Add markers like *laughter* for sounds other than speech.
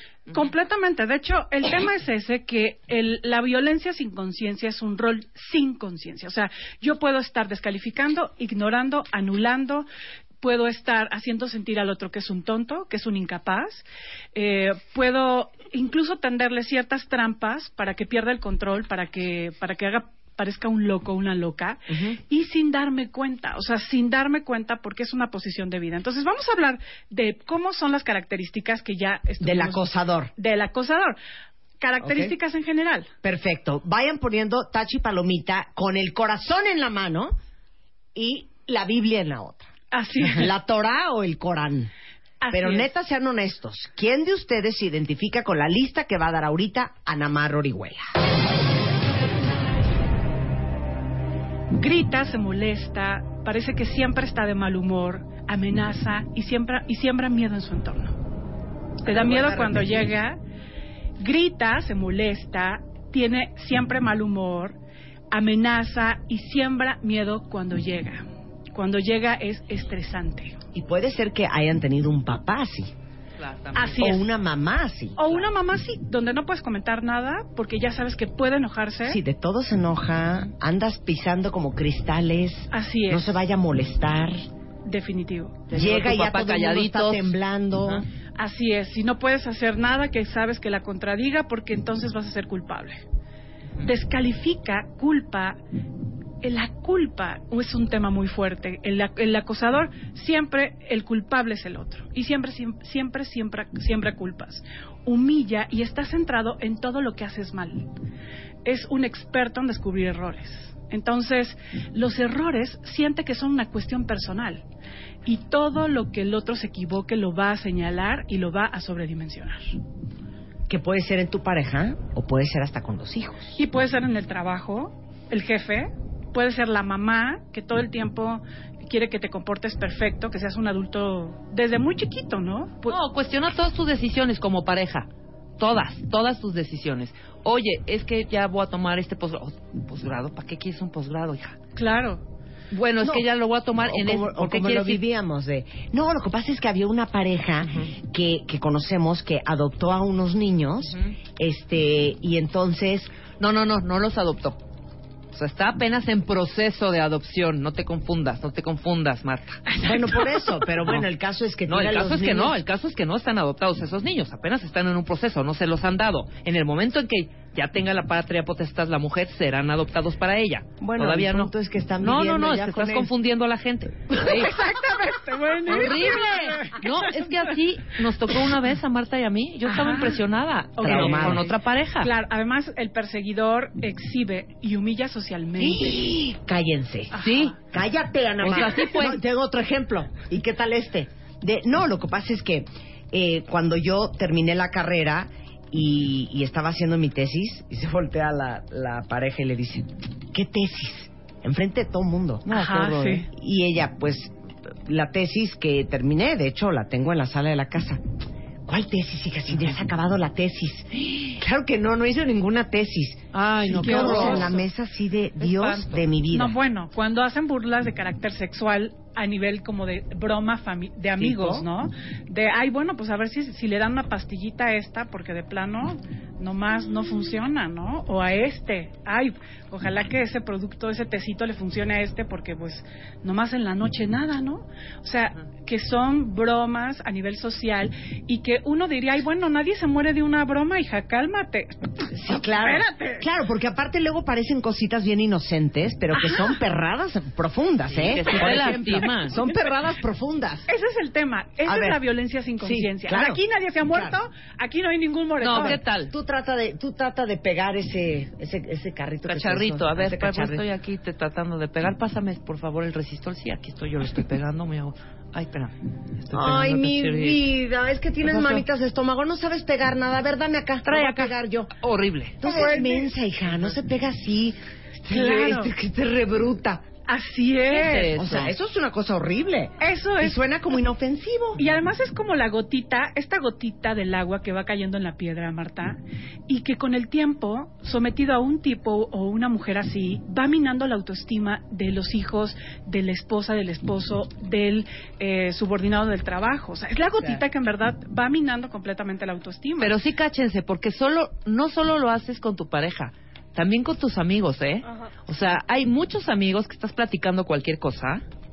Completamente. De hecho, el tema es ese, que el- la violencia sin conciencia es un rol sin conciencia. O sea, yo puedo estar descalificando, ignorando, anulando, puedo estar haciendo sentir al otro que es un tonto, que es un incapaz, eh, puedo incluso tenderle ciertas trampas para que pierda el control, para que, para que haga parezca un loco, una loca, y sin darme cuenta, o sea, sin darme cuenta porque es una posición de vida. Entonces, vamos a hablar de cómo son las características que ya Del acosador. del acosador. Características en general. Perfecto. Vayan poniendo tachi palomita con el corazón en la mano y la Biblia en la otra. Así *laughs* es. La Torah o el Corán. Así Pero es. neta, sean honestos. ¿Quién de ustedes se identifica con la lista que va a dar ahorita Anamar Orihuela? Grita, se molesta, parece que siempre está de mal humor, amenaza y siembra, y siembra miedo en su entorno. Te da miedo cuando llega, grita, se molesta, tiene siempre mal humor, amenaza y siembra miedo cuando llega. Cuando llega es estresante. Y puede ser que hayan tenido un papá así. Así o es. una mamá así. O una mamá sí, donde no puedes comentar nada porque ya sabes que puede enojarse. Sí, de todo se enoja, andas pisando como cristales, Así es. no se vaya a molestar, Definitivo. llega y ya todo el mundo está temblando. Así es, si no puedes hacer nada que sabes que la contradiga porque entonces vas a ser culpable. Descalifica, culpa. La culpa es un tema muy fuerte. El, el acosador siempre, el culpable es el otro. Y siempre, siem- siempre, siempre, siempre culpas. Humilla y está centrado en todo lo que haces mal. Es un experto en descubrir errores. Entonces, los errores siente que son una cuestión personal. Y todo lo que el otro se equivoque lo va a señalar y lo va a sobredimensionar. Que puede ser en tu pareja o puede ser hasta con los hijos. Y puede ser en el trabajo, el jefe, puede ser la mamá que todo el tiempo quiere que te comportes perfecto, que seas un adulto desde muy chiquito, ¿no? Pu- No, cuestiona todas tus decisiones como pareja. Todas, todas tus decisiones. Oye, es que ya voy a tomar este posgrado. ¿Posgrado? ¿Para qué quieres un posgrado, hija? Claro. Bueno, es que ya lo voy a tomar o en como, es- o porque como lo decir- vivíamos de no lo que pasa es que había una pareja que, que conocemos que adoptó a unos niños este y entonces No, no, no, no los adoptó. O sea, está apenas en proceso de adopción. No te confundas, no te confundas, Marta. *laughs* bueno por eso pero bueno No. el caso es que No, el caso los es que no, el caso es que no están adoptados esos niños, apenas están en un proceso, no se los han dado. En el momento en que ya tenga la patria potestad la mujer, serán adoptados para ella. Bueno, Todavía el no. es que están No, no, no, es que estás él. confundiendo a la gente. *laughs* Exactamente, bueno. ¡Horrible! No, es que así nos tocó una vez a Marta y a mí. Yo estaba Ajá. impresionada. Con otra pareja. Claro, además el perseguidor exhibe y humilla socialmente. cállense Sí. cállate Ana O sea, María. sí fue. No, tengo otro ejemplo y qué tal este de no lo que pasa es que eh, cuando yo terminé la carrera y, y estaba haciendo mi tesis y se voltea la, la pareja y le dice qué tesis enfrente de todo el mundo No, Ajá, horror, sí. ¿eh? y ella pues la tesis que terminé de hecho la tengo en la sala de la casa ¿Cuál tesis, hija? Si ya has acabado la tesis. Claro que no, no hice ninguna tesis. Ay, no, y qué todos horror. en la mesa así de Dios espanto. de mi vida. No, bueno, cuando hacen burlas de carácter sexual a nivel como de broma fami- de amigos, Tipo. ¿no? De, ay, bueno, pues a ver si, si le dan una pastillita a esta, porque de plano nomás no funciona, ¿no? O a este, ay, ojalá que ese producto, ese tecito le funcione a este, porque pues nomás en la noche nada, ¿no? O sea, que son bromas a nivel social y que uno diría, ay, bueno, nadie se muere de una broma, hija, cálmate. Sí, claro. Espérate. Claro, porque aparte luego parecen cositas bien inocentes, pero que son perradas profundas, ¿eh? que sí te Por ejemplo, Son perradas profundas. Ese es el tema. Esa A es ver. la violencia sin conciencia. claro. Aquí nadie se ha muerto, Claro. aquí no hay ningún moretón. No, ¿qué tal? Tú trata de, tú trata de pegar ese, ese, ese carrito. que Cacharrito, a ver, pues, cacharrito. estoy aquí te tratando de pegar. Pásame, por favor, el resistor. Sí, aquí estoy, yo lo estoy pegando. Me hago... Ay, espera. Estoy Ay, mi vida, es que tienes ¿Qué pasó? manitas de estómago, no sabes pegar nada. A ver, dame acá, Trae voy a acá. pegar yo. Horrible. No seas mensa, hija, no se pega así. Claro. Este, que te rebruta. Así ¿Qué es. es O sea, eso es una cosa horrible. Eso Y es. suena como inofensivo. Y además es como la gotita, esta gotita del agua que va cayendo en la piedra, Marta, y que con el tiempo, sometido a un tipo o una mujer así, va minando la autoestima de los hijos, de la esposa, del esposo, del eh, subordinado del trabajo. O sea, es la gotita que en verdad va minando completamente la autoestima. Pero sí cáchense, porque solo, no solo lo haces con tu pareja, también con tus amigos, ¿eh? O sea, hay muchos amigos que estás platicando cualquier cosa.